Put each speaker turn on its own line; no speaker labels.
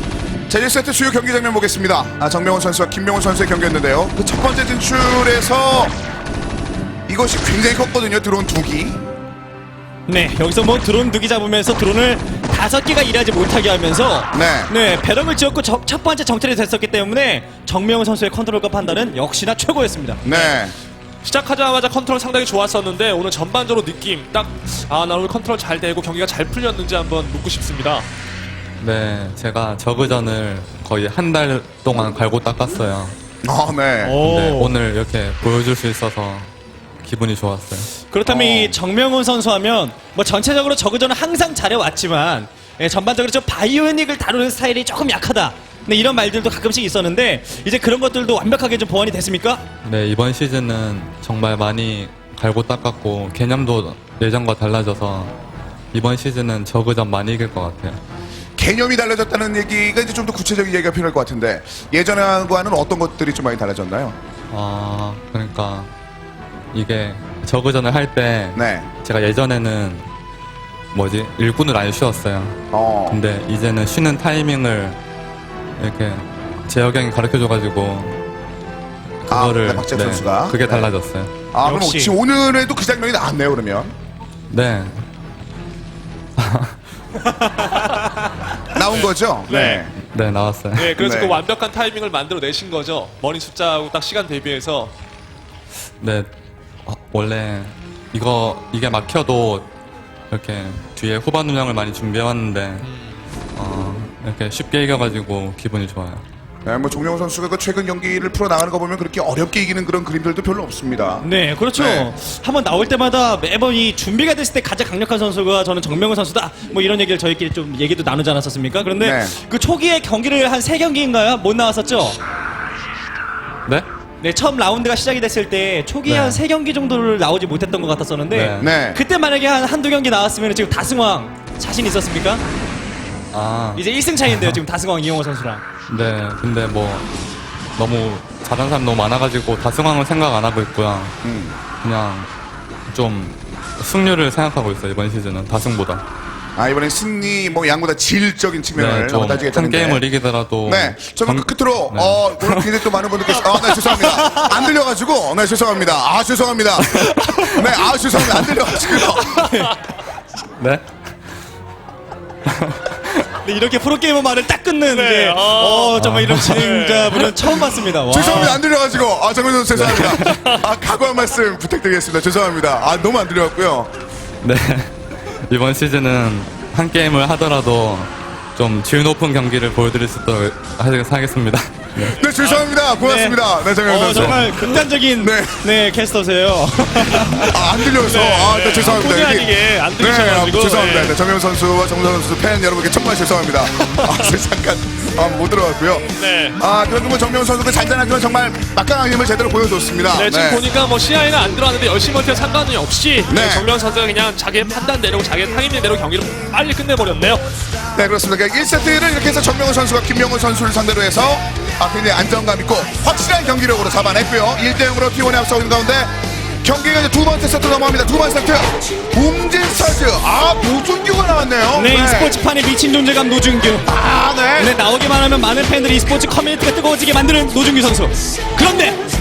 자, 1세트 주요 경기 장면 보겠습니다. 아, 정명훈 선수와 김명훈 선수의 경기였는데요. 그 첫 번째 진출에서 이것이 굉장히 컸거든요. 들어온 두 기.
네, 여기서 뭐 드론 두기 잡으면서 드론을 다섯 개가 일하지 못하게 하면서
네.
네, 배럭을 지었고 저- 첫 번째 정찰이 됐었기 때문에 정명훈 선수의 컨트롤과 판단은 역시나 최고였습니다.
네.
시작하자마자 컨트롤 상당히 좋았었는데 오늘 전반적으로 느낌 딱 아 나 오늘 컨트롤 잘 되고 경기가 잘 풀렸는지 한번 묻고 싶습니다.
네, 제가 저그전을 거의 한 달 동안 갈고 닦았어요.
아, 네.
근데 오늘 이렇게 보여줄 수 있어서 기분이 좋았어요.
그렇다면
어.
이 정명훈 선수 하면 뭐 전체적으로 저그전은 항상 잘해왔지만 예, 전반적으로 좀 바이오닉을 다루는 스타일이 조금 약하다. 네, 이런 말들도 가끔씩 있었는데 이제 그런 것들도 완벽하게 좀 보완이 됐습니까?
네, 이번 시즌은 정말 많이 갈고 닦았고 개념도 예전과 달라져서 이번 시즌은 저그전 많이 이길 것 같아요.
개념이 달라졌다는 얘기가 이제 좀 더 구체적인 얘기가 필요할 것 같은데 예전과는 어떤 것들이 좀 많이 달라졌나요?
아, 그러니까 이게 저그전을 할 때
네.
제가 예전에는 뭐지 일꾼을 안 쉬었어요.
어.
근데 이제는 쉬는 타이밍을 이렇게 재혁 형이 가르쳐줘가지고
아,
그거를
네, 박재현 선수가.
그게
네.
달라졌어요.
아, 그럼
역시.
혹시 오늘에도 그 장면이 나왔네요, 그러면.
네,
나온 거죠?
네.
네 나왔어요.
네, 그래서
네.
그 완벽한 타이밍을 만들어 내신 거죠. 머리 숫자하고 딱 시간 대비해서
네, 어, 원래 이거 이게 막혀도 이렇게 뒤에 후반 운영을 많이 준비해왔는데 어, 이렇게 쉽게 이겨가지고 기분이 좋아요.
네, 뭐 종명호 선수가 그 최근 경기를 풀어 나가는 거 보면 그렇게 어렵게 이기는 그런 그림들도 별로 없습니다.
네, 그렇죠.
네.
한번 나올 때마다 매번 이 준비가 됐을 때 가장 강력한 선수가 저는 정명훈 선수다. 뭐 이런 얘기를 저희끼리 좀 얘기도 나누지 않았었습니까? 그런데
네.
그 초기에 경기를 한 세 경기인가요? 못 나왔었죠?
네?
네, 처음 라운드가 시작이 됐을 때 초기에
네.
한 세 경기 정도를 나오지 못했던 것 같았었는데
네.
네.
그때 만약에 한 한두 경기 나왔으면 지금 다승왕 자신 있었습니까?
아,
이제 1승 차이인데요, 지금 다승왕 이용호 선수랑.
네, 근데 뭐 너무 잘하는 사람 너무 많아가지고 다승왕을 생각 안 하고 있고요.
음.
그냥 좀 승률을 생각하고 있어요 이번 시즌은 다승보다.
아, 이번엔 승리, 뭐, 양보다 질적인 측면을
네, 좀 한
따지겠다는데.
게임을 이기더라도.
네, 저는 그
경-
끝으로
네.
어 오늘 굉장히 또 많은 분들께서 아, 네 죄송합니다. 안 들려가지고 네 죄송합니다. 아 죄송합니다. 네, 아 죄송합니다. 안 들려가지고요.
네?
네, 이렇게 프로게이머 말을 딱 끊는
네,
이제
아.
어, 정말 이런 진행자분은 처음 봤습니다. 와.
죄송합니다. 안 들려가지고 아 정말 선수 죄송합니다. 아 각오한 말씀 부탁드리겠습니다. 죄송합니다. 아 너무 안 들려갔고요.
네. 이번 시즌은 한 게임을 하더라도 좀 질 높은 경기를 보여드릴 수 있도록 하- 하겠습니다. 네.
네 죄송합니다. 고맙습니다. 네, 정명
어,
선수.
정말 극단적인
네.
네, 캐스터세요.
아, 안 들려서 아, 네, 죄송합니다. 여기-
아니게 안
네, 아, 죄송합니다.
네.
네, 정명 선수와 정선 선수 팬 여러분께 정말 죄송합니다. 아, 잠깐 아, 못 들어갔고요.
네.
아, 그래도 뭐 정명 선수가 잔잔하지만 정말 막강한 힘을 제대로 보여줬습니다.
네, 지금 보니까 뭐 CI는 안 들어왔는데 열심히 버텨 상관이 없이
네.
네. 정명 선수가 그냥 자기의 판단 대로 자기의 타이밍 대로 경기를 빨리 끝내버렸네요.
네, 그렇습니다. 그러니까 1세트를 이렇게 해서 정명훈 선수가 김명훈 선수를 상대로 해서 아, 굉장히 안정감 있고 확실한 경기력으로 잡아냈고요. 1대0으로 T1에 앞서고 있는 가운데 경기가 이제 두 번째 세트 넘어갑니다. 두 번째 세트. 웅진 스타즈. 아, 노준규가 나왔네요.
네, e스포츠판의 미친 존재감 노준규.
아, 네.
네, 나오기만 하면 많은 팬들이 e스포츠 커뮤니티가 뜨거워지게 만드는 노준규 선수. 그런데